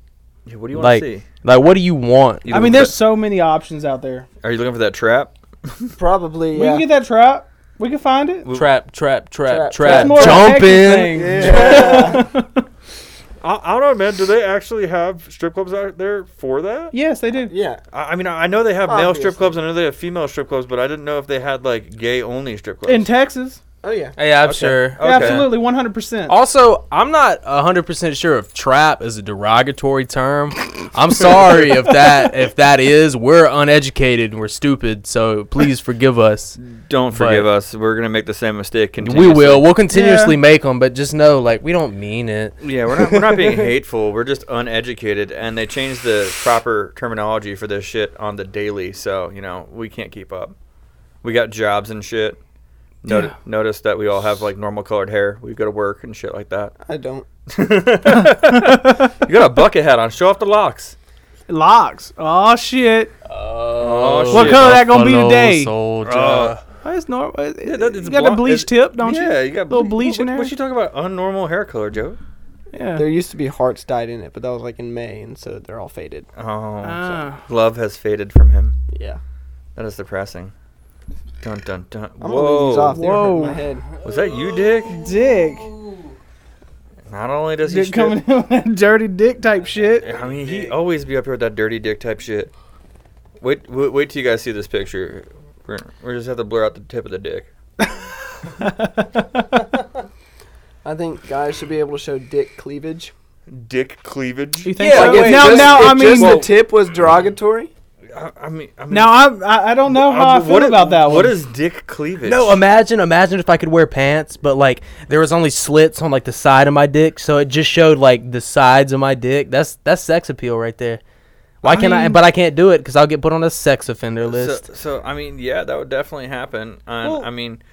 yeah, what do you want Like, to see? like, what do you want? You I mean, looking there's so many options out there. for that- are you looking for that trap? Probably. uh, We yeah. can get that trap. We can find it. Trap, trap, trap, Trap, trap. That's more of a Texas Jumping. thing. I, I don't know, man. Do they actually have strip clubs out there for that? Yes, they do. yeah. I, I mean, I I know they have male strip Obviously. clubs. I know they have female strip clubs, but I didn't know if they had like gay only strip clubs. In Texas, Oh yeah. Hey, I'm Okay. Oh, sure. Okay. absolutely, 100%. Also, I'm not 100% sure if trap is a derogatory term. I'm sorry if that if that is. We're uneducated and we're stupid, so please forgive us. Don't forgive But- us. We're gonna make the same mistake. We continuously. will. We'll continuously make 'em, make them, but just know like we don't mean it. Yeah, we're not we're not being hateful. We're just uneducated, and they change the proper terminology for this shit on the daily. So you know we can't keep up. We got jobs and shit. Noti- Yeah. Notice that we all have like normal colored hair. We go to work and shit like that. I don't. You got a bucket hat on. Show off the locks. Locks. Oh, shit. Oh, What color that gonna be today? Soldier. Uh, Oh, it's normal. Yeah, that- it's you got the blo- bleach it- tip, don't you? yeah, you got Little bleach what, in there? What you talking about? Unnormal hair color, Joe. Yeah. There used to be hearts dyed in it, but that was like in May, and so they're all faded. Oh, Ah. love has faded from him. Yeah. That is depressing. Dun dun dun. I'm gonna leave these Whoa, off. They're hurting Whoa. my head. was that you, Dick? Dick. Not only does he Dick strip- coming in with that dirty dick type shit. I mean, he always be up here with that dirty dick type shit. Wait, wait, wait till you guys see this picture. We're, we're just have to blur out the tip of the dick. I think guys should be able to show dick cleavage. Dick cleavage. You think Yeah, so? wait, now, just- now if I mean, just the tip was derogatory. I, I mean, I mean, now I'm- I, I don't know how I, I- feel what is- about that one. What is dick cleavage? No, imagine, imagine if I could wear pants, but like there was only slits on like the side of my dick, so it just showed like the sides of my dick. That's that's sex appeal right there. Why can't I? mean- But I can't do it because I'll get put on a sex offender So, list. so I mean, yeah, that would definitely happen. And, Well, I mean,